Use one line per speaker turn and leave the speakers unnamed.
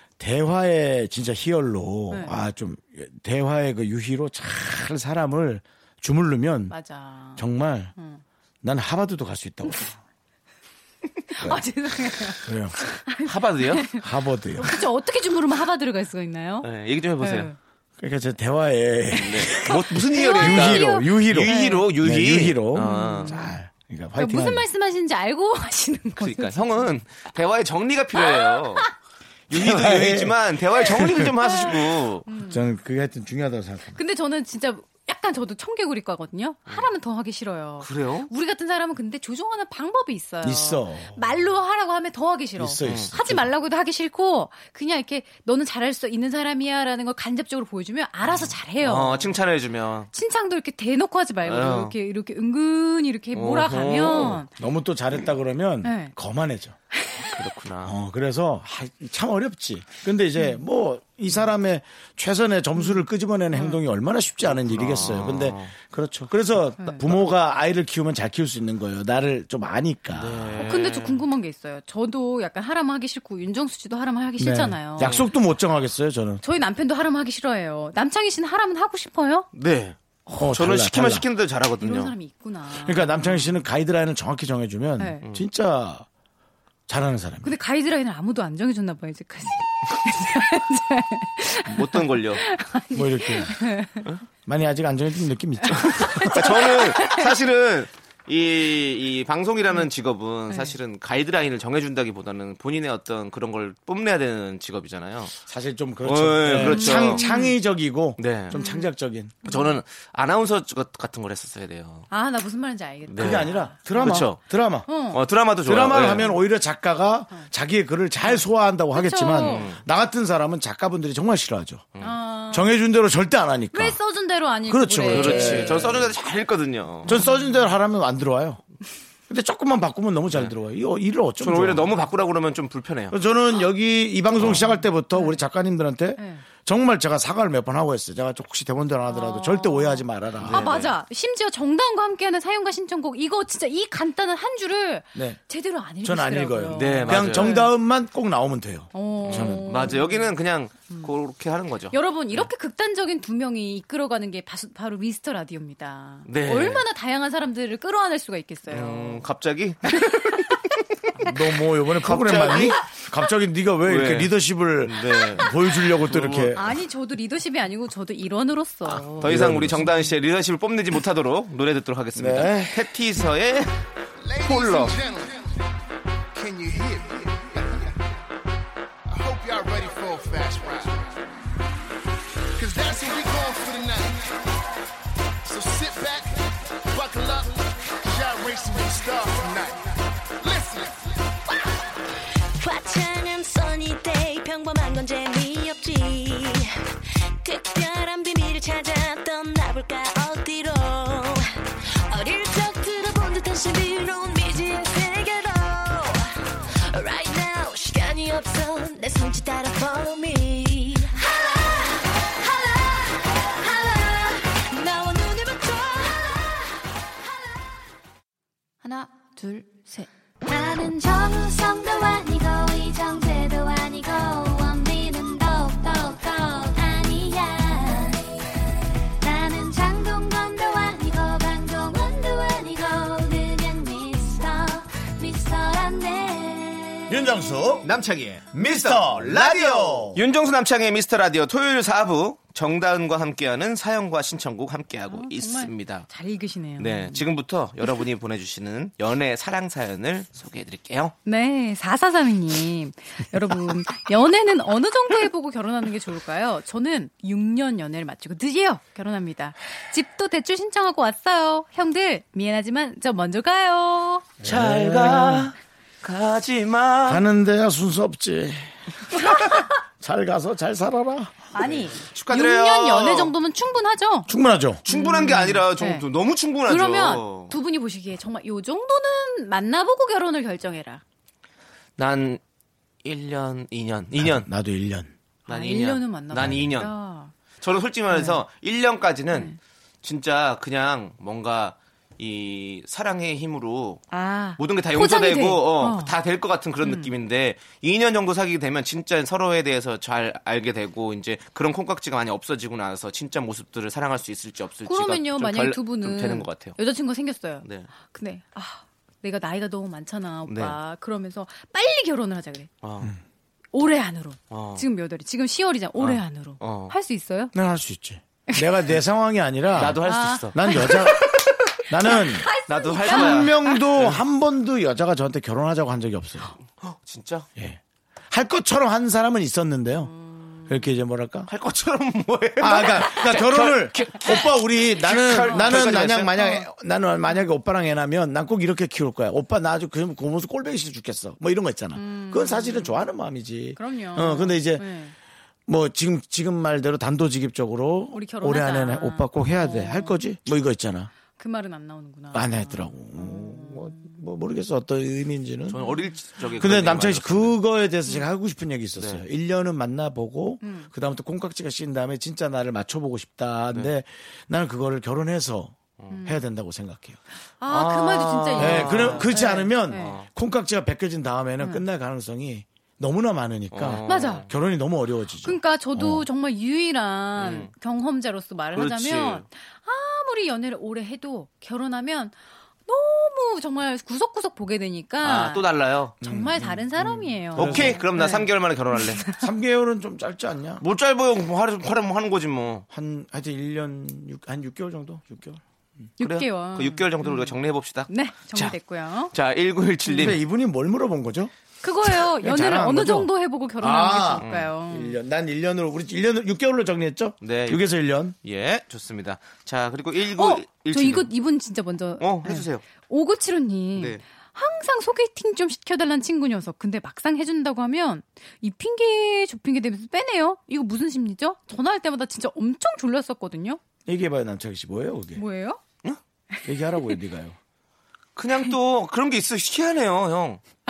대화의 진짜 희열로 아 좀 대화의 그 유희로 잘 사람을 주물르면
맞아.
정말 난 하버드도 갈 수 있다고
아, 죄송해요.
그래요.
하바드요?
하버드요.
진짜 어떻게 주무르면 하바드를 갈 수가 있나요?
네, 얘기 좀 해보세요.
네.
그러니까 제 대화의
뭐, 무슨
대화의
이야기일까?
유희로 유희로
그러니까 유희로 유희.
네, 유희로
어.
잘 그러니까
그러니까
화이팅.
무슨 말씀하시는지 알고 하시는 거죠.
그러니까 형은 대화의 정리가 필요해요. 유희도
대화의-
유희지만 대화의 정리를 좀 하시고
저는 그게 하여튼 중요하다고 생각합니다.
근데 저는 진짜 약간 저도 청개구리과거든요. 하라면 더 하기 싫어요.
그래요?
우리 같은 사람은 근데 조종하는 방법이 있어요.
있어.
말로 하라고 하면 더 하기 싫어.
있어, 있어.
하지 말라고 해도 하기 싫고 그냥 이렇게 너는 잘할 수 있는 사람이야라는 걸 간접적으로 보여주면 알아서 잘해요.
어, 칭찬을 해주면
칭찬도 이렇게 대놓고 하지 말고
어.
이렇게 이렇게 은근히 이렇게 몰아가면 어,
너무 또 잘했다 그러면
네.
거만해져.
그렇구나.
어, 그래서 하, 참 어렵지. 근데 이제
음.
뭐 이 사람의 최선의 점수를 끄집어내는 행동이 얼마나 쉽지 않은 일이겠어요. 근데 그렇죠. 그래서
네.
부모가 아이를 키우면 잘 키울 수 있는 거예요. 나를 좀 아니까.
네.
어, 근데 저 궁금한 게 있어요. 저도 약간 하라면 하기 싫고 윤정수 씨도 하라면 하기
네.
싫잖아요.
약속도 못 정하겠어요, 저는.
저희 남편도 하라면 하기 싫어해요. 남창희 씨는 하라면 하고 싶어요?
네.
어,
저는
달라,
시키면
달라.
시키는 대로
이런
잘하거든요.
사람이 있구나.
그러니까 남창희 씨는 가이드라인을 정확히 정해주면
네.
음.
진짜 잘하는 사람이에요.
근데 가이드라인을 아무도 안 정해줬나 봐요 이제까지.
어떤 걸요?
뭐 이렇게. 많이 아직 안 정해진 느낌 있죠?
그러니까 저는 사실은 이, 이 방송이라는 직업은 사실은 가이드라인을 정해준다기보다는 본인의 어떤 그런 걸 뽐내야 되는 직업이잖아요.
사실 좀 그렇죠.
어, 예,
네.
그렇죠.
창, 창의적이고
네.
좀 창작적인.
저는 아나운서 같은 걸 했었어야 돼요.
아 나 무슨 말인지 알겠다.
네.
그게 아니라 드라마.
그렇죠.
드라마.
어, 드라마도 좋아요.
드라마를
예.
하면 오히려 작가가
어.
자기의 글을 잘 소화한다고 하겠지만
음.
나 같은 사람은 작가분들이 정말 싫어하죠.
아,
정해준 대로 절대 안 하니까.
왜 써준 대로 아니고
그렇죠,
그래. 네.
그렇지. 저 써준 대로 잘 읽거든요.
전 써준 대로 하라면 안 들어와요. 근데 조금만 바꾸면 너무 잘 들어와요. 이거 일을 어쩌면
네. 저는 오히려 어.
좋아.
너무 바꾸라고 그러면 좀 불편해요.
그래서 저는 여기 이 방송 시작할 때부터 우리 작가님들한테
네.
정말 제가 사과를 몇 번 하고 했어요. 제가 혹시 대본대로 안 하더라도 절대 오해하지 말아라.
아 맞아. 심지어 정다운과 함께하는 사연과 신청곡 이거 진짜 이 간단한 한 줄을
네.
제대로 안 읽으시더라고요.
전 안 읽어요.
네,
그냥
맞아요.
정다음만 꼭 나오면 돼요.
어.
맞아. 여기는 그냥 그렇게 하는 거죠.
여러분
네.
이렇게 극단적인 두 명이 이끌어가는 게 바수- 바로 미스터 라디오입니다.
네.
얼마나 다양한 사람들을 끌어안을 수가 있겠어요.
음, 갑자기
너 뭐 이번에 프로그램 맞니? 갑자기 네가 왜 이렇게
왜? 네. 뭐.
리더십을 보여주려고 또 이렇게
아니 저도 리더십이 아니고 저도 일원으로서
아.
더 이상 우리 정다은 씨의 리더십을 뽐내지 못하도록 노래 듣도록 하겠습니다.
네.
패티서의 폴러.
Can you hear me? I hope y'all ready for a fast ride. Cause that's what we going for tonight. So sit back, buckle up, cause y'all racing with the stars tonight. Listen.
화창한 써니데이 평범한 건 재미없지 특별한 비밀을 찾아 떠나볼까 어디로 어릴 적 들어본 듯한 신비로운 미지의 세계로 Right now 시간이 없어 내 손짓 따라 follow me 하라 하라 하라 나와 눈을 붙여
하나 둘 셋.
나는 정우성도 아니고 이정재도 아니고 원빈은 더욱더 아니야 나는 장동건도 아니고 방종원도 아니고 그냥 미스터 미스터란데
예, 윤정수
남창희의
미스터 라디오
윤정수 남창희의 미스터 라디오 토요일 4부 정다은과 함께하는 사연과 신청곡 함께하고 있습니다.
잘 읽으시네요.
네, 지금부터 여러분이 보내주시는 연애 사랑 사연을 소개해드릴게요.
네, 4432님. 여러분, 연애는 어느 정도 해보고 결혼하는 게 좋을까요? 저는 6년 연애를 마치고 드디어 결혼합니다. 집도 대출 신청하고 왔어요. 형들, 미안하지만 저 먼저 가요.
잘가 가지마
가는 데야 순서 없지 잘 가서 잘 살아라.
아니
축하드려요.
6년 연애 정도면 충분하죠.
충분하죠.
충분한 게 아니라 좀,
네.
좀 너무 충분하죠.
그러면 두 분이 보시기에 정말 요 정도는 만나보고 결혼을 결정해라.
난 1년, 2년, 2년.
나도 1년.
아,
난
1년은 네. 만나봐.
난 2년. 저는 솔직히 말해서 1년까지는
네.
진짜 그냥 뭔가 이 사랑의 힘으로
아.
모든 게 다
포장이
용서되고
돼. 어.
다 될 것 같은 그런 느낌인데 2년 정도 사귀게 되면 진짜 서로에 대해서 잘 알게 되고 이제 그런 콩깍지가 많이 없어지고 나서 진짜 모습들을 사랑할 수 있을지 없을지가
그러면요,
좀
만약에
덜-
두
좀
분은
되는 것 같아요.
여자친구 생겼어요.
네.
근데 아, 내가 나이가 너무 많잖아, 오빠.
네.
그러면서 빨리 결혼을 하자 그래.
어.
올해 안으로.
어.
지금 몇 월이? 지금 10월이잖아. 올해 안으로.
어.
할 수 있어요?
난 할 수 있지. 내가 내 상황이 아니라
나도 할 수
아.
있어.
난 여자 나는
나도 할
한
거야.
명도 한 번도 여자가 저한테 결혼하자고 한 적이 없어요.
진짜?
예. 할 것처럼 한 사람은 있었는데요. 그렇게 이제 뭐랄까?
음. 할 것처럼 뭐해?
아, 그러니까, 그러니까 결혼을 오빠 우리 나는
결-
나는
결까지
만약
했어요?
만약에 나는 만약에 오빠랑 애나면 난 꼭 이렇게 키울 거야. 오빠 나 아주 그, 그 모습 꼴보기 싫어 죽겠어. 뭐 이런 거 있잖아.
음.
그건 사실은 좋아하는 마음이지.
그럼요.
어, 근데 이제
네.
뭐 지금 지금 말대로 단도직입적으로
우리 결혼하자.
올해 안에는 오빠 꼭 해야 돼.
어.
할 거지? 뭐 이거 있잖아.
그 말은 안 나오는구나.
아,
안
네.
하더라고. 뭐, 뭐 모르겠어 어떤 의미인지는.
저는 어릴 적에 그런
근데
얘기
남창희 씨
많이 네. 들었어요.
그거에 대해서 제가 하고 싶은 얘기 있었어요. 1년은 만나보고 그다음부터 콩깍지가 씌인 다음에 진짜 나를 맞춰보고 싶다. 근데
네.
나는 그거를 결혼해서
음.
해야 된다고 생각해요.
아, 그 말도 진짜 이해.
네, 그러, 그렇지 않으면
어.
네.
콩깍지가 벗겨진 다음에는 끝날 가능성이 너무나
어.
많으니까
맞아.
결혼이 너무 어려워지죠.
그러니까 저도 정말 유일한
음.
경험자로서 말을
그렇지.
하자면 아무리 연애를 오래 해도 결혼하면 너무 정말 구석구석 보게 되니까
아, 또 달라요. 네.
정말 다른 사람이에요.
오케이, 그럼
네.
나 3개월 만에 결혼할래.
3개월은 좀 짧지 않냐?
뭐 짧아요. 뭐 하루 하루 하는 거지 뭐.
한 하여튼 1년 6, 한 6개월 정도? 6개월?
그래요?
6개월.
그 6개월 정도로 우리가 정리해 봅시다.
네, 정리됐고요.
자, 1917님.
근데 이분이 뭘 물어본 거죠?
그거예요. 연애를
자랑한
어느
거죠?
정도 해보고 결혼하는
아,
게
음.
좋을까요?
1년. 난 1년으로 우리 1년 6개월로 정리했죠?
네.
6에서 1년.
예, 좋습니다. 자, 그리고 1917.
어, 저 이거 이분 진짜 먼저
어, 해주세요.
5975님.
네.
항상 소개팅 좀 시켜달란 친구 녀석. 근데 막상 해준다고 하면 이 핑계 저 핑계 대면서 빼네요. 이거 무슨 심리죠? 전화할 때마다 진짜 엄청 졸렸었거든요.
얘기해봐요 남창희 씨 뭐예요 그게?
뭐예요?
얘기하라고요 네가요.
그냥 또 그런 게 있어. 희한해요, 형.